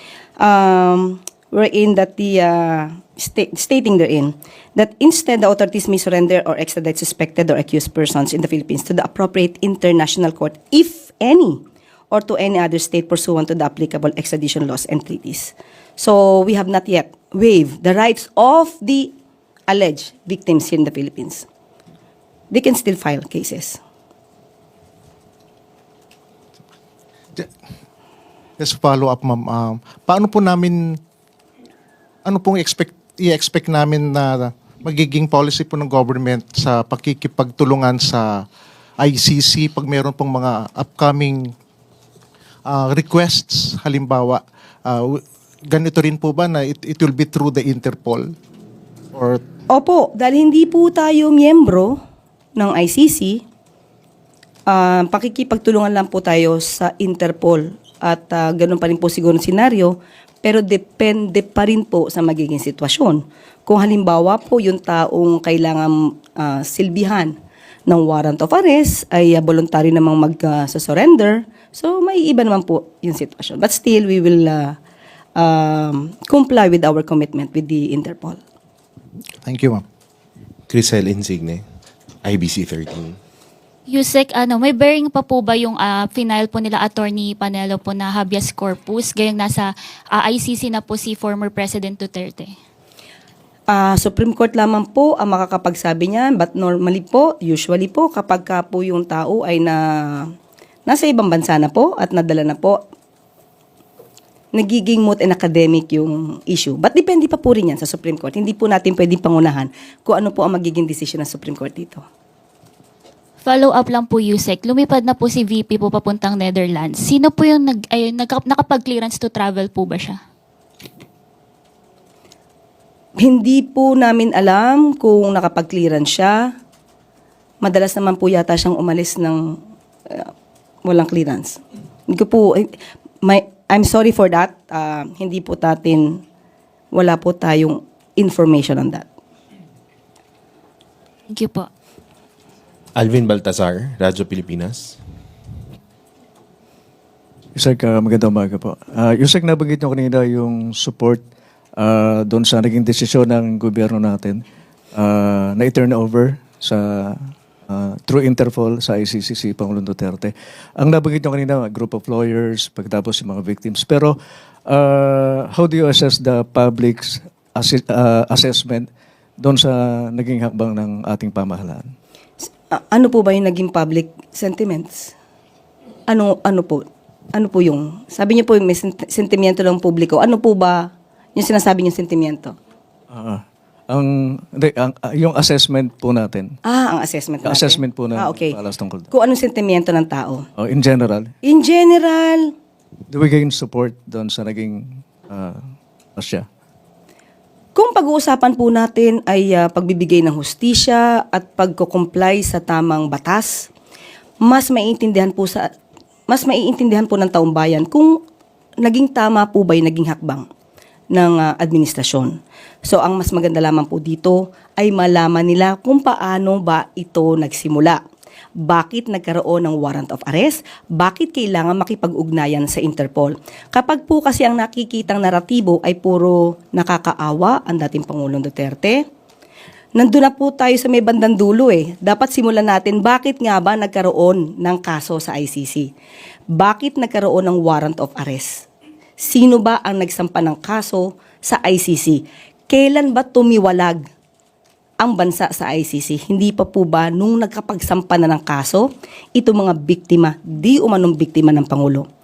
Um, wherein that the uh, sta- stating therein that instead the authorities may surrender or extradite suspected or accused persons in the Philippines to the appropriate international court, if any, or to any other state pursuant to the applicable extradition laws and treaties. So we have not yet waived the rights of the alleged victims here in the Philippines. They can still file cases. Just follow up, ma'am. Um, paano po namin, ano pong expect, i-expect namin na magiging policy po ng government sa pakikipagtulungan sa ICC pag meron pong mga upcoming uh, requests, halimbawa, uh, ganito rin po ba na it, it will be through the Interpol? Or Opo, dahil hindi po tayo miyembro ng ICC, ah, pakikipagtulungan lang po tayo sa Interpol. At ah, ganun pa rin po siguro ang senaryo, pero depende pa rin po sa magiging sitwasyon. Kung halimbawa po yung taong kailangan ah, silbihan ng warrant of arrest ay uh, voluntary namang mag-surrender, so may iba naman po yung sitwasyon. But still, we will ah, um, comply with our commitment with the Interpol. Thank you, ma'am. Crisel Insigne, IBC 13. Yusek, ano, may bearing pa po ba yung ah, final po nila Attorney Panelo po na habeas corpus gayong nasa ah, ICC na po si former President Duterte? Ah, Supreme Court lamang po ang makakapagsabi niyan, but normally po, usually po, kapag ka po yung tao ay na nasa ibang bansa na po at nadala na po, nagiging moot and academic yung issue. But depende pa po rin yan sa Supreme Court. Hindi po natin pwedeng pangunahan kung ano po ang magiging decision ng Supreme Court dito. Follow up lang po Yusek, lumipad na po si VP po papuntang Netherlands. Sino po yung nag, ay, nagka- nakapag-clearance to travel po ba siya? Hindi po namin alam kung nakapag-clearance siya. Madalas naman po yata siyang umalis ng uh, walang clearance. Hindi ko po, eh, may, I'm sorry for that. Ah, hindi po natin, wala po tayong information on that. Thank you po. Alvin Baltazar, Radyo Pilipinas. Yusek, uh, magandang umaga po. Uh, Yusek, nabanggit nyo kanina yung support uh, doon sa naging desisyon ng gobyerno natin uh, na i-turn over sa uh, through Interpol sa ICC si Pangulong Duterte. Ang nabanggit nyo kanina, group of lawyers, pagkatapos yung mga victims. Pero uh, how do you assess the public's assi- uh, assessment doon sa naging hakbang ng ating pamahalaan? Ano po ba yung naging public sentiments? Ano ano po? Ano po yung sabi niyo po yung may sent- sentimiento ng publiko. Ano po ba yung sinasabi niyong sentimiento? Ah, ang, hindi, ang, ah, yung assessment po natin. Ah, ang assessment natin. assessment po na Ah, okay. palas tungkol. Kung anong sentimiento ng tao. Oh, in general, In general, do we gain support doon sa naging uh, Asya? Kung pag-uusapan po natin ay ah, pagbibigay ng hustisya at pagko-comply sa tamang batas, mas maiintindihan po sa mas maiintindihan po ng taong bayan kung naging tama po ba yung naging hakbang ng ah, administrasyon. So ang mas maganda lamang po dito ay malaman nila kung paano ba ito nagsimula. Bakit nagkaroon ng warrant of arrest? Bakit kailangan makipag-ugnayan sa Interpol? Kapag po kasi ang nakikitang naratibo ay puro nakakaawa ang dating Pangulong Duterte, Nandun na po tayo sa may bandang dulo eh. Dapat simulan natin bakit nga ba nagkaroon ng kaso sa ICC? Bakit nagkaroon ng warrant of arrest? Sino ba ang nagsampa ng kaso sa ICC? Kailan ba tumiwalag ang bansa sa ICC? Hindi pa po ba nung nagkapagsampa na ng kaso, ito mga biktima, di umanong biktima ng Pangulo?